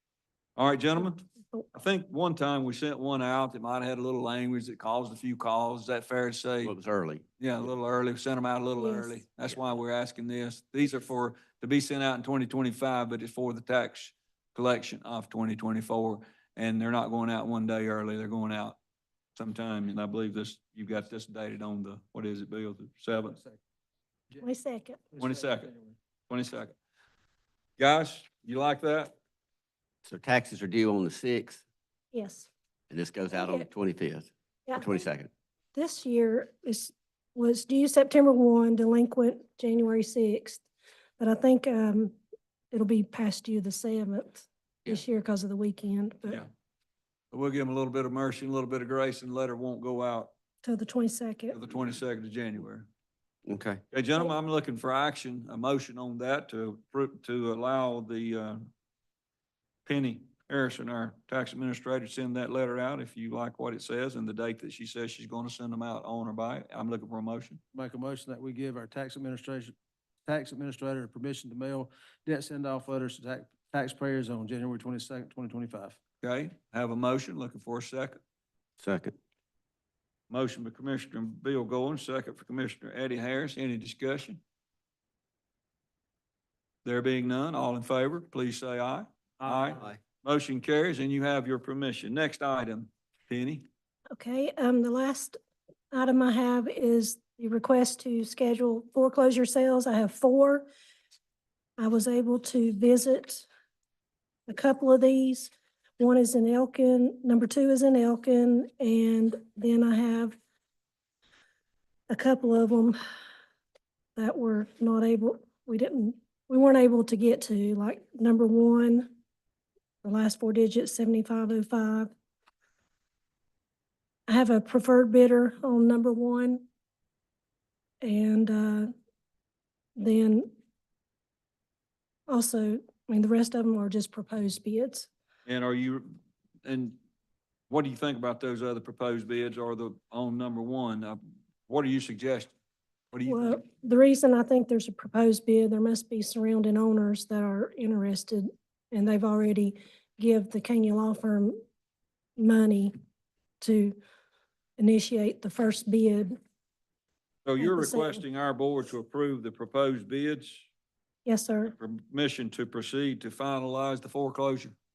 All right, gentlemen, Oh. I think one time we sent one out that might have had a little language that caused a few calls. Is that fair to say? Well, it was early. Yeah, a little early, We sent them out a little Yes. early. That's why we're asking this. These are for, to be sent out in twenty twenty-five, but it's for the tax collection of twenty twenty-four. And they're not going out one day early, they're going out sometime, and I believe this, you've got this dated on the, what is it, Bill, the seventh? Wait a second. 22nd. Twenty-second. Guys, you like that? So taxes are due on the sixth yes. and this goes out on the Yeah. twenty-fifth, Yeah. twenty-second. This year is, was due September one, delinquent January sixth. But I think, um, it'll be past due the seventh Yeah. this year because of the weekend, Yeah. but But We'll give them a little bit of mercy, and a little bit of grace, and the letter won't go out till the till twenty-second. the twenty-second of January. Okay, Okay, gentlemen, I'm looking for action, a motion on that to, appro- to allow the, uh, Penny Harrison, our tax administrator, to send that letter out if you like what it says and the date that she says she's going to send them out on or by. it. I'm looking for a motion. Make a motion that we give our tax administration, tax administrator permission to mail debt send-off letters to tax taxpayers on January twenty-second, twenty twenty-five. Okay, have a motion, looking for a second. second. Motion by Commissioner Bill Goins, second for Commissioner Eddie Harris. Any discussion? There being none, all in favor, please say aye. Aye. Motion carries and you have your permission. Next item, Penny. Okay, um, the last item I have is the request to schedule foreclosure sales. I have four. I was able to visit a couple of these. One is in Elkin, number two is in Elkin, and then I have a couple of them that were not able, we didn't, we weren't able to get to, like number one, the last four digits, seventy-five oh five. I have a preferred bidder on number one. And uh, then also, I mean, the rest of them are just proposed bids. And are you, and what do you think about those other proposed bids or the, on number one? Uh, What are you suggesting? What do you Well, think? the reason I think there's a proposed bid, there must be surrounding owners that are interested, and they've already give the Kenya Law Firm money to initiate the first bid. So you're the same. requesting our board to approve the proposed bids, Yes, sir. permission to proceed to finalize the foreclosure